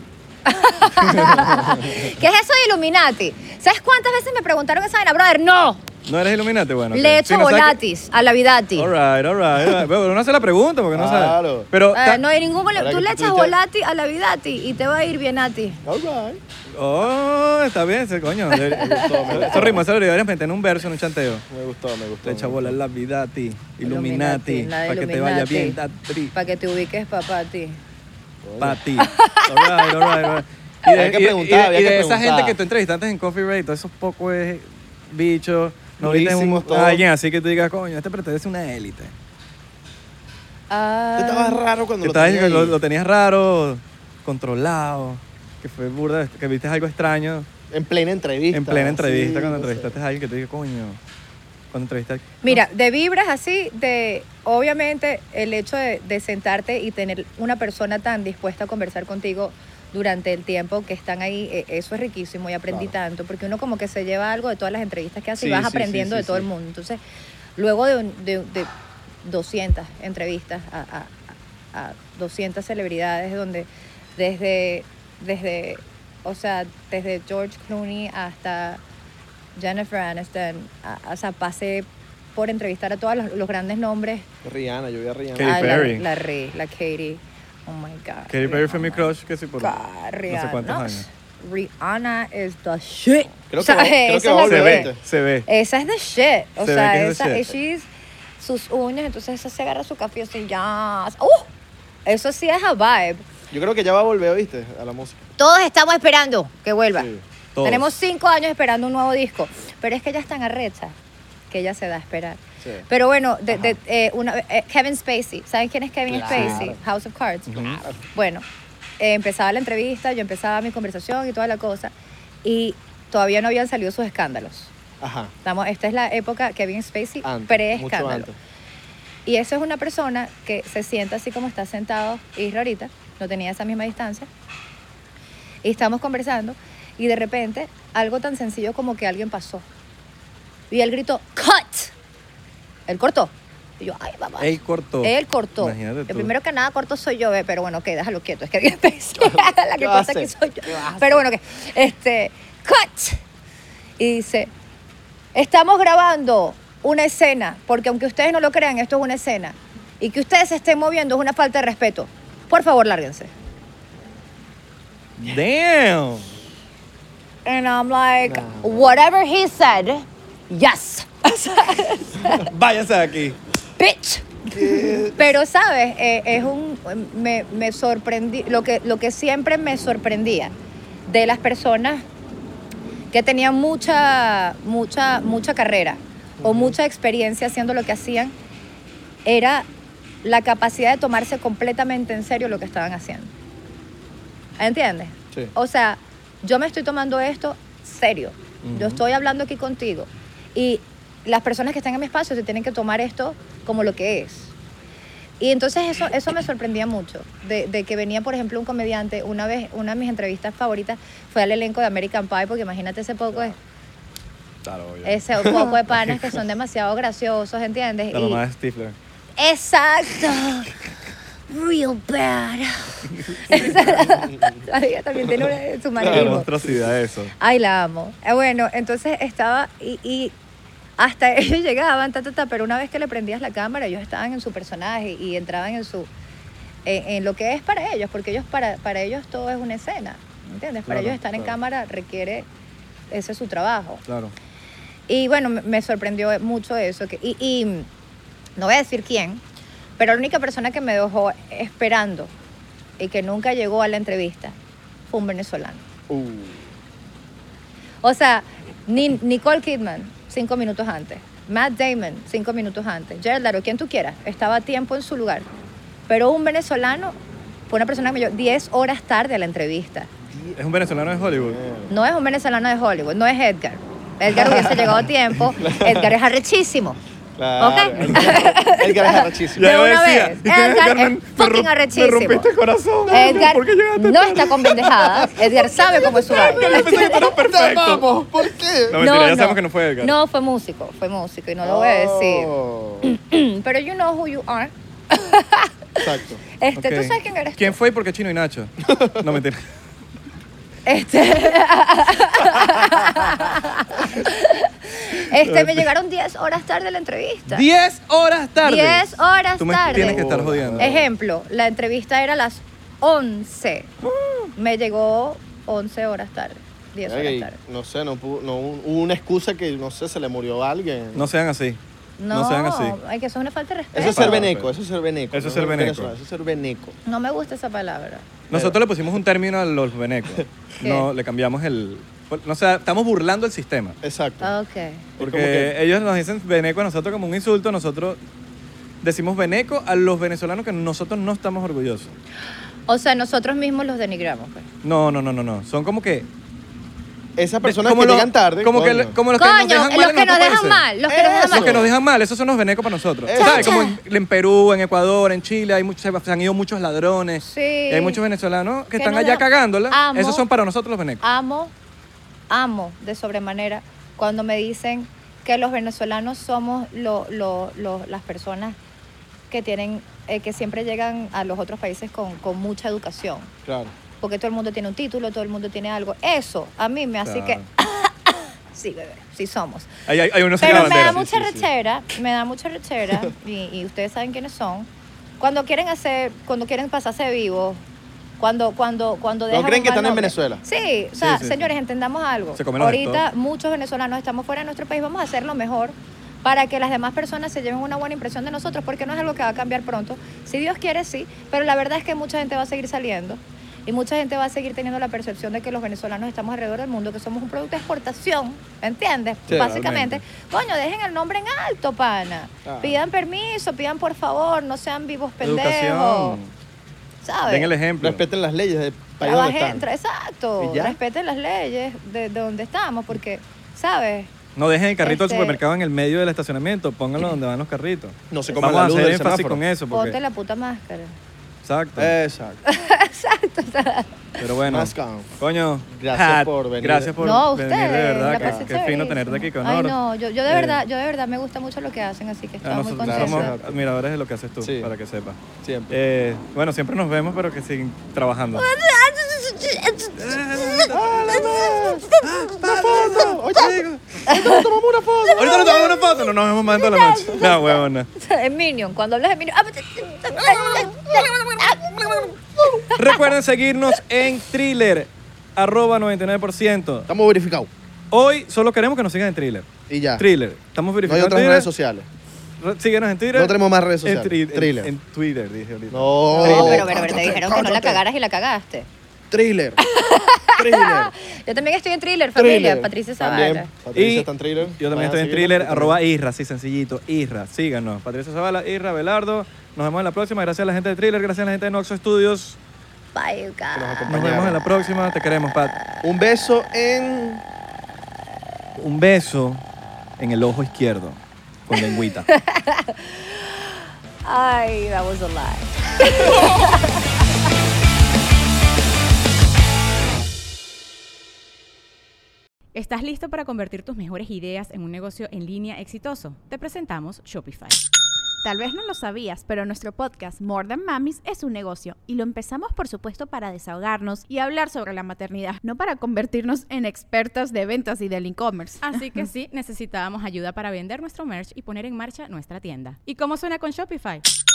¿Qué es eso de Illuminati? ¿Sabes cuántas veces me preguntaron esa vaina? Brother, no. ¿No eres Illuminati? Bueno. ok. Le echo Sí, no sabes que- volatis a la vidati. All right, all right, all right. Pero no hace la pregunta porque no sabe. Claro. Pero Ah, ta- no hay ningún Ahora volatis. Tú que le tú echas tuviste- volatis a la vidati y te va a ir bien a ti. All right. Oh, está bien, ese coño. gustó, me gustó. Eso rimos, eso lo deberías meter en un verso, en un chanteo. Me gustó, me gustó. Te echa a volar la vida a ti, Illuminati, Illuminati, la de para que te vaya Illuminati. bien, da tri, Para que te ubiques, papá, a ti. pa' ti. All right, all right, all right. Y de, Había que y de- preguntar, y de- había y que de esa preguntar. gente que tú entrevistaste en Coffee Break, todos esos pocos eh, bichos, no viste Durísimos un, todos. a alguien así que tú digas, coño, este pertenece a una élite. Ah, Tú estabas raro cuando Que lo estabas- tenía lo, ahí. lo tenías raro, controlado, que fue burda, que viste algo extraño En plena entrevista. en plena entrevista, sí, cuando no sé. entrevistaste a alguien que te diga, coño, cuando entrevistaste... Mira, de vibras así, de obviamente el hecho de, de sentarte y tener una persona tan dispuesta a conversar contigo durante el tiempo que están ahí, eh, eso es riquísimo y aprendí tanto, porque uno como que se lleva algo de todas las entrevistas que hace y Sí, vas sí, sí, aprendiendo sí, de todo sí. el mundo. Entonces, luego de, un- de- de 200 entrevistas a, a- a 200 celebridades, donde desde, desde, o sea, desde George Clooney hasta Jennifer Aniston, a- o sea, pasé por entrevistar a todos los, los grandes nombres. Rihanna, yo vi a Rihanna. Katy Ay, la- Perry. La, Ri- la Katy. Oh my God. Katy Perry fue mi Rihanna. crush, que sí, por God, no sé Rihanna. cuántos años. Rihanna is the shit. Creo O sea, que va- creo esa que va a es la Se volver. que- ve, se ve. Esa es the shit. O Se ve sea, que es the esa, shit. she's- sus uñas, entonces esa se agarra su café así, ya. ¡Uh! Eso sí es a vibe. Yo creo que ya va a volver, ¿viste? A la música. Todos estamos esperando que vuelva. Sí. Todos. Tenemos cinco años esperando un nuevo disco. Pero es que ella es tan arrecha que ella se da a esperar. Sí. Pero bueno, de, de- eh, una, eh, Kevin Spacey. ¿Saben quién es Kevin Claro. Spacey? House of Cards. Bueno, eh, empezaba la entrevista, yo empezaba mi conversación y toda la cosa. Y todavía no habían salido sus escándalos. Ajá. Estamos, esta es la época Kevin Spacey Antes, mucho pre-escándalo. antes. Y eso es una persona que se sienta así como está sentado Isra ahorita, no tenía esa misma distancia. Y estamos conversando y de repente algo tan sencillo como que alguien pasó. Y él gritó, cut. Él cortó. Y yo, ay, mamá. Él cortó. Él cortó. Imagínate El tú. primero que nada corto soy yo, ve, pero bueno, ok, déjalo quieto. Es que bien pensé, la que ¿Qué corta vas a aquí hacer? soy yo. Pero bueno, que este, cut. Y dice, estamos grabando una escena, porque aunque ustedes no lo crean, esto es una escena. Y que ustedes se estén moviendo es una falta de respeto. Por favor, lárguense. Damn. And I'm like, whatever he said, yes. Váyase de aquí. bitch. Pero, ¿sabes? Eh, es un, me, me sorprendí, lo que, lo que siempre me sorprendía de las personas que tenían mucha, mucha, mucha carrera o mucha experiencia haciendo lo que hacían, era la capacidad de tomarse completamente en serio lo que estaban haciendo. ¿Entiendes? Sí. O sea, yo me estoy tomando esto serio. Yo estoy hablando aquí contigo. Y las personas que están en mi espacio se tienen que tomar esto como lo que es. Y entonces eso, eso me sorprendía mucho, de, de que venía, por ejemplo, un comediante, una vez, una de mis entrevistas favoritas fue al elenco de American Pie, porque imagínate ese poco, de- Claro, obvio. ese poco de panas que son demasiado graciosos, ¿entiendes? La Y- mamá de Stifler. Exacto. Real bad. Ella también tiene una- su Claro, una manerismo. atrocidad eso. Ay, la amo. Eh, Bueno, entonces estaba y, y hasta ellos llegaban, ta, ta, ta, pero una vez que le prendías la cámara, ellos estaban en su personaje y entraban en su en, en lo que es para ellos, porque ellos para, para ellos todo es una escena, ¿entiendes? Para Claro, ellos estar en claro. cámara requiere ese es su trabajo. Claro. Y bueno, me- me sorprendió mucho eso. Que, y, y no voy a decir quién, pero la única persona que me dejó esperando y que nunca llegó a la entrevista fue un venezolano. Uh, O sea, ni- Nicole Kidman, cinco minutos antes. Matt Damon, cinco minutos antes. Jared Leto, quien tú quieras, estaba a tiempo en su lugar. Pero un venezolano fue una persona que me llegó 10 horas tarde a la entrevista. Es un venezolano de Hollywood. No es un venezolano de Hollywood, no es Edgar. Edgar hubiese llegado a tiempo. Edgar es arrechísimo. claro. Ok. Edgar es arrachísimo. De yo una decía, vez. ¿y qué, Edgar Carmen? es Me fucking rom- me arrechísimo. rompiste el corazón, Edgar, Edgar ¿por qué llegaste no está con pendejadas. Edgar sabe cómo es su vaina. Yo pensé que tú eras perfecto. Vamos, ¿por qué? No, mentira, ya sabemos que no fue Edgar. Oh. No, fue músico, fue músico y no lo voy a decir. decir. Pero you know who you are. Exacto. Este, Ok. ¿Tú sabes quién eres? ¿Quién fue y por qué Chino y Nacho? No, mentira. Este. este, me llegaron 10 horas tarde a la entrevista. 10 horas tarde. 10 horas Tú me tarde. tienes que estar jodiendo. Ejemplo, la entrevista era a las 11. Ah. Me llegó 11 horas tarde. 10 Ok, horas tarde. No sé, no, pudo- no, un- hubo una excusa que, no sé, se le murió a alguien. No sean así. No, No, sean así. Ay, que eso es una falta de respeto. Eso es ser Para, veneco, pues. eso es ser veneco. Eso es ¿no? ser veneco. Eso es ser veneco. No me gusta esa palabra. Nosotros le pusimos un término a los venecos. ¿Qué? No, le cambiamos el... No, o sea, estamos burlando el sistema. Exacto. Ah, Ok. Porque como que- ellos nos dicen veneco a nosotros como un insulto, nosotros decimos veneco a los venezolanos que nosotros no estamos orgullosos. O sea, nosotros mismos los denigramos. pues. No, no, no, no, no. Son como que... Esas personas como que los- llegan tarde. Como, coño. Que, como los que Coño, nos dejan mal. los en que nos otros dejan países. mal, los que nos dejan Eso. mal. Los que nos dejan mal, esos son los venecos para nosotros. Eso. ¿Sabes? Como en, en Perú, en Ecuador, en Chile, hay muchos, se han ido muchos ladrones. Sí. Y hay muchos venezolanos que, Que están nos allá dejan- cagándola. Amo. Esos son para nosotros los venecos. Amo, amo de sobremanera cuando me dicen que los venezolanos somos lo- lo- lo- las personas que tienen, eh, que siempre llegan a los otros países con, con mucha educación. Claro. Porque todo el mundo tiene un título, todo el mundo tiene algo. Eso a mí me hace Claro. que. sí, bebé, sí somos. Ahí hay, hay unos sin la Pero me da bandera. mucha sí, sí. rechera, me da mucha rechera, y, y ustedes saben quiénes son. Cuando quieren hacer, cuando quieren pasarse de vivo, cuando, cuando, cuando No dejan creen un que mal están en nombre. Venezuela. Sí, o sea, Sí, sí, señores, sí. entendamos algo. Se comen los Ahorita stocks. muchos venezolanos estamos fuera de nuestro país, vamos a hacer lo mejor para que las demás personas se lleven una buena impresión de nosotros, porque no es algo que va a cambiar pronto. Si Dios quiere, sí, pero la verdad es que mucha gente va a seguir saliendo. Y mucha gente va a seguir teniendo la percepción de que los venezolanos estamos alrededor del mundo, que somos un producto de exportación, ¿entiendes? Sí, Básicamente. Coño, dejen el nombre en alto, pana. Claro. Pidan permiso, pidan por favor, no sean vivos pendejos. Educación. ¿Sabes? Den el ejemplo. Respeten las leyes del país donde Trabajen- están. tra- exacto. ¿Y ya? Respeten las leyes de, de donde estamos, porque, ¿sabes? No dejen el carrito Este- del supermercado en el medio del estacionamiento. Pónganlo donde van los carritos. No se coman Vamos la a luz hacer del énfasis semáforo. con eso. Porque, Ponte la puta máscara. Exacto. Exacto. Pero bueno. Más calm. Coño. Gracias por venir. Gracias por no, venir, ustedes. de la pasé verdad. Qué, qué fino chéverísimo. tenerte aquí, con Ay, honor. no, yo, yo de Eh, verdad, yo de verdad me gusta mucho lo que hacen, así que a estaba muy Nosotros contenta. somos Gracias. admiradores de lo que haces tú, Sí. para que sepas. Siempre. Eh, bueno, siempre nos vemos, pero que siguen trabajando. ¡Ah! Oye, ahorita nos tomamos una foto. Ahorita nos tomamos una foto, no nos vemos más en toda la noche. No, huevona. Es Minion, cuando hablas de Minion. Ah, pues, Recuerden seguirnos en thriller, arroba 99%. Estamos verificados. Hoy solo queremos que nos sigan en thriller. Y ya. Thriller. Estamos No hay verificando otras Thriller. redes sociales. Re- Síguenos en Twitter. No tenemos más redes sociales. En, tri- en- Thriller. en Twitter, dije ahorita. No. No, pero, pero, pero te dijeron que no la cagaras y la cagaste. Thriller. Thriller. Yo también estoy en thriller, familia. Thriller. Patricia Zavala. También. Patricia Y está en Thriller. Yo Vayan a también estoy en seguirla. thriller, arroba Isra, así sencillito, Isra, síganos. Patricia Zavala, Isra, Belardo, nos vemos en la próxima. Gracias a la gente de thriller, gracias a la gente de Noxo Studios. Bye, you guys. Nos vemos en la próxima, te queremos, Pat. Un beso en... Un beso en el ojo izquierdo, con lengüita. Ay, that was a lie. ¿Estás listo para convertir tus mejores ideas en un negocio en línea exitoso? Te presentamos Shopify. Tal vez no lo sabías, pero nuestro podcast More Than Mamis es un negocio y lo empezamos por supuesto para desahogarnos y hablar sobre la maternidad, no para convertirnos en expertas de ventas y del e-commerce. Así que sí, necesitábamos ayuda para vender nuestro merch y poner en marcha nuestra tienda. ¿Y cómo suena con Shopify?